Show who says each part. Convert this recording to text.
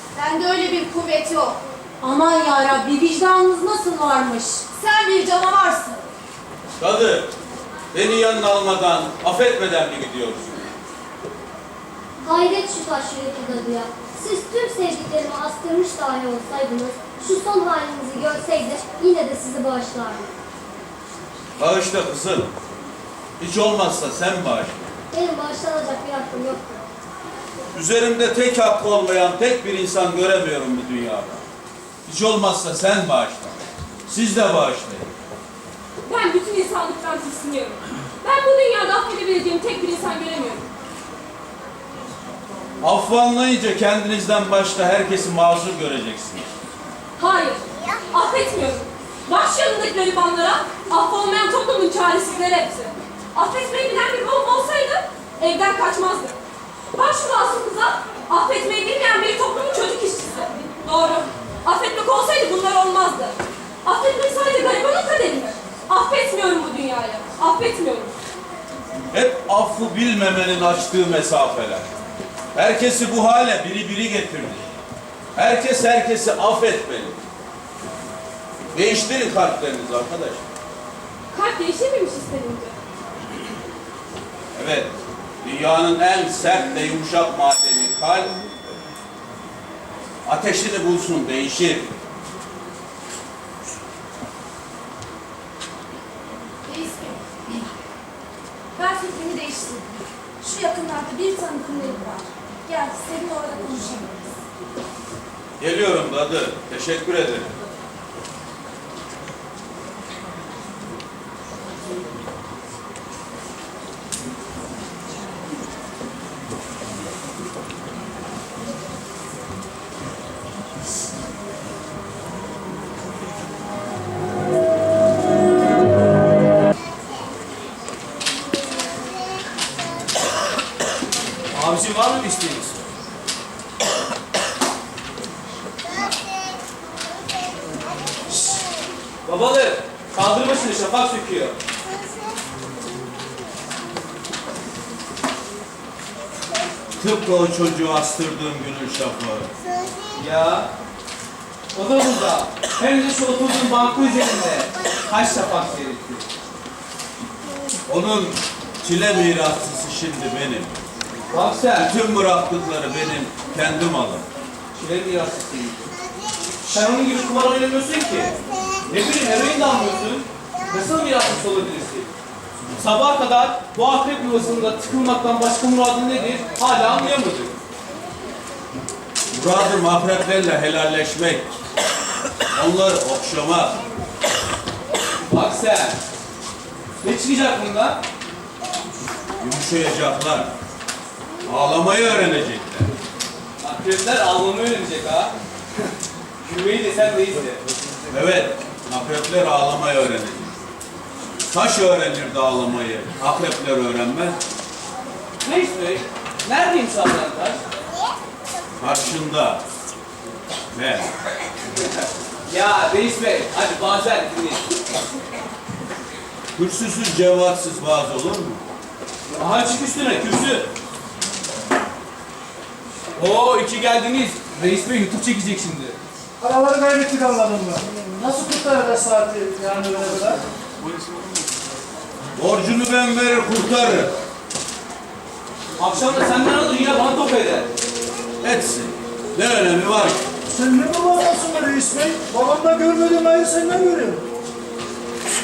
Speaker 1: Bende öyle bir kuvvet yok. Aman ya Rabbi vicdanınız nasıl varmış? Sen bir canavarsın.
Speaker 2: Dadı, beni yanına almadan, affetmeden mi gidiyoruz?
Speaker 3: Hayret şu taş yürekli dadıya. Siz tüm sevdiklerimi astırmış dahi olsaydınız, şu son halinizi görseydi yine de sizi bağışlardım.
Speaker 2: Bağışla kızım. Hiç olmazsa sen bağışla.
Speaker 3: Benim bağışlanacak bir hakkım yoktu.
Speaker 2: Üzerimde tek hakkı olmayan tek bir insan göremiyorum bu dünyada. Hiç olmazsa sen bağışla. Siz de bağışlayın.
Speaker 4: Ben bütün insanlıktan tiksiniyorum. Ben bu dünyada affedebileceğim tek bir insan göremiyorum.
Speaker 2: Affı anlayınca kendinizden başka herkesi mazur göreceksiniz.
Speaker 4: Hayır, affetmiyorum. Baş yanındaki garibanlara, affı olmayan toplumun çaresizleri hepsi. Affetmeyi bilen bir babam olsaydı, evden kaçmazdı. Masum kıza, affetmeyi bilmeyen bir toplumun çocuk işçisi. Doğru, affetmek olsaydı bunlar olmazdı. Affetmek sadece garibanın kaderi mi? Affetmiyorum bu dünyayı, affetmiyorum.
Speaker 2: Hep affı bilmemenin açtığı mesafeler. Herkesi bu hale biri biri getirdi. Herkes herkesi affetmeli. Değiştirin kalplerinizi arkadaş.
Speaker 4: Kalp değişir miymiş istenince?
Speaker 2: Evet, dünyanın en sert ve yumuşak madeni kalp ateşini bulsun, değişir.
Speaker 1: Ben fikrimi değiştirdim. Şu yakınlarda bir tanıdığım evi var. Gel seninle orada konuşabiliriz.
Speaker 2: Geliyorum dadı, teşekkür ederim.
Speaker 5: Abicim var mı bir isteğiniz? Babalı, kaldır başını şafak söküyor.
Speaker 2: Tıpkı o çocuğu astırdığım günün şafağı.
Speaker 5: Ya, o da burada. Hem de oturduğun bankı üzerinde. Kaç şafak seyretti.
Speaker 2: Onun çile mirasçısı şimdi benim.
Speaker 5: Bak sen,
Speaker 2: Bütün bıraktıkları benim kendi malım.
Speaker 5: çile mirasçısıyım. Sen onun gibi kumar oynamıyorsun ki. Ne bileyim eroin de almıyorsun. Nasıl mirasçısı olabilirsin? Sabaha kadar bu akrep yuvasında tıkılmaktan başka muradın nedir? Hala anlayamadık.
Speaker 2: Muradım akreplerle helalleşmek. Onları okşamak.
Speaker 5: Bak sen. Ne çıkacak bundan?
Speaker 2: Yumuşayacaklar. Ağlamayı öğrenecekler.
Speaker 5: Akrepler ağlamayı öğrenecek ha. Kümeyi de sen reis de.
Speaker 2: Evet, akrepler ağlamayı öğrenecek. Taş öğrenirdi ağlamayı. Akrepler öğrenmez.
Speaker 5: Reis bey, neredeyim şu anda taş?
Speaker 2: Karşında. Ve
Speaker 5: Ya reis bey, hadi bazen dinleyin.
Speaker 2: kürsüsüz cevatsız vaaz olur mu?
Speaker 5: Aha çık üstüne, kürsü. Oo iki geldiniz. Reis bey YouTube çekecek şimdi.
Speaker 6: Paraları kaybettik anladın mı? Nasıl kurtaracağız saati yani böyle kadar?
Speaker 2: Borcunu ben verir kurtarırım.
Speaker 5: Akşam da senden alır yine bana top eder.
Speaker 2: Etsin. Ne önemi var ki?
Speaker 6: Sen ne baba adamsın be reis bey? Babam da görmediğim hayır senden görüyorum.